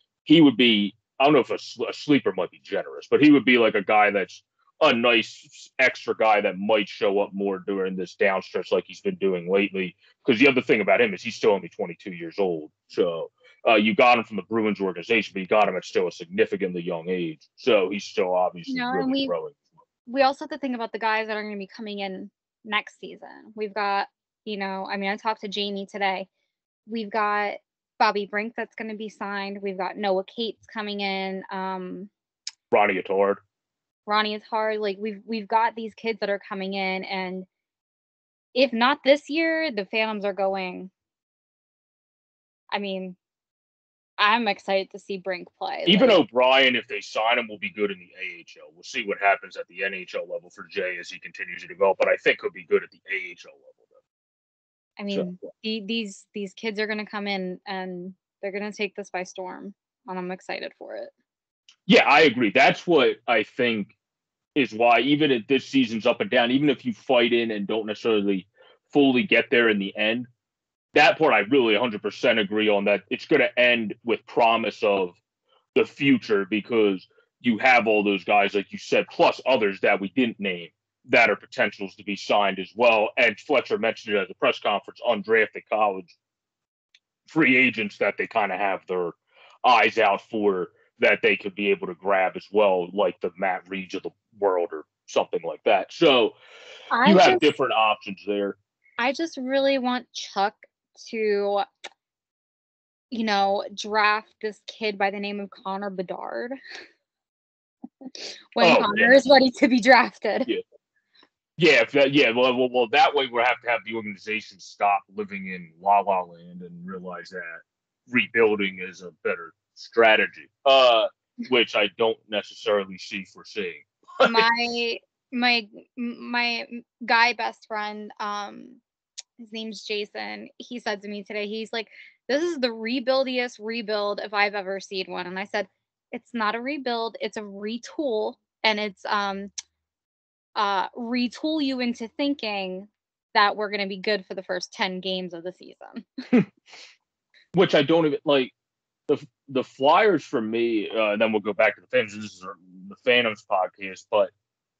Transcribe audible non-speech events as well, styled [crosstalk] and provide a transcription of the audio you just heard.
he would be. I don't know if a, a sleeper might be generous, but he would be like a guy that's a nice extra guy that might show up more during this downstretch like he's been doing lately. Because the other thing about him is he's still only 22 years old. So uh, you got him from the Bruins organization, but you got him at still a significantly young age. So he's still obviously really we, growing. We also have to think about the guys that are going to be coming in next season. We've got, you know, I mean, I talked to Jamie today. We've got Bobby Brink that's going to be signed. We've got Noah Cates coming in. Um, Ronnie Attard. Ronnie is hard. Like we've we've got these kids that are coming in, and if not this year, the Phantoms are going. I mean, I'm excited to see Brink play. Even like, O'Brien, if they sign him, will be good in the AHL. We'll see what happens at the NHL level for Jay as he continues to develop, but I think he'll be good at the AHL level. Though. I mean, so, the, these these kids are going to come in and they're going to take this by storm, and I'm excited for it. Yeah, I agree. That's what I think is why even if this season's up and down, even if you fight in and don't necessarily fully get there in the end, that part I really 100% agree on that it's going to end with promise of the future because you have all those guys like you said plus others that we didn't name that are potentials to be signed as well and Fletcher mentioned it at the press conference undrafted college free agents that they kind of have their eyes out for that they could be able to grab as well, like the Matt Reads of the world or something like that. So I you have different options there. I just really want Chuck to, you know, draft this kid by the name of Connor Bedard [laughs] when oh, Connor yeah. is ready to be drafted. Yeah. Yeah, that, yeah. Well, well, well, that way we'll have to have the organization stop living in La La Land and realize that rebuilding is a better strategy, uh, [laughs] which I don't necessarily see foreseeing. [laughs] my my my guy best friend, um, his name's Jason. He said to me today, he's like, "This is the rebuildiest rebuild if I've ever seen one." And I said, "It's not a rebuild; it's a retool, and it's um, uh, retool you into thinking that we're going to be good for the first ten games of the season." [laughs] Which I don't even like the the Flyers for me, uh, then we'll go back to the Phantoms. This is the Phantoms podcast, but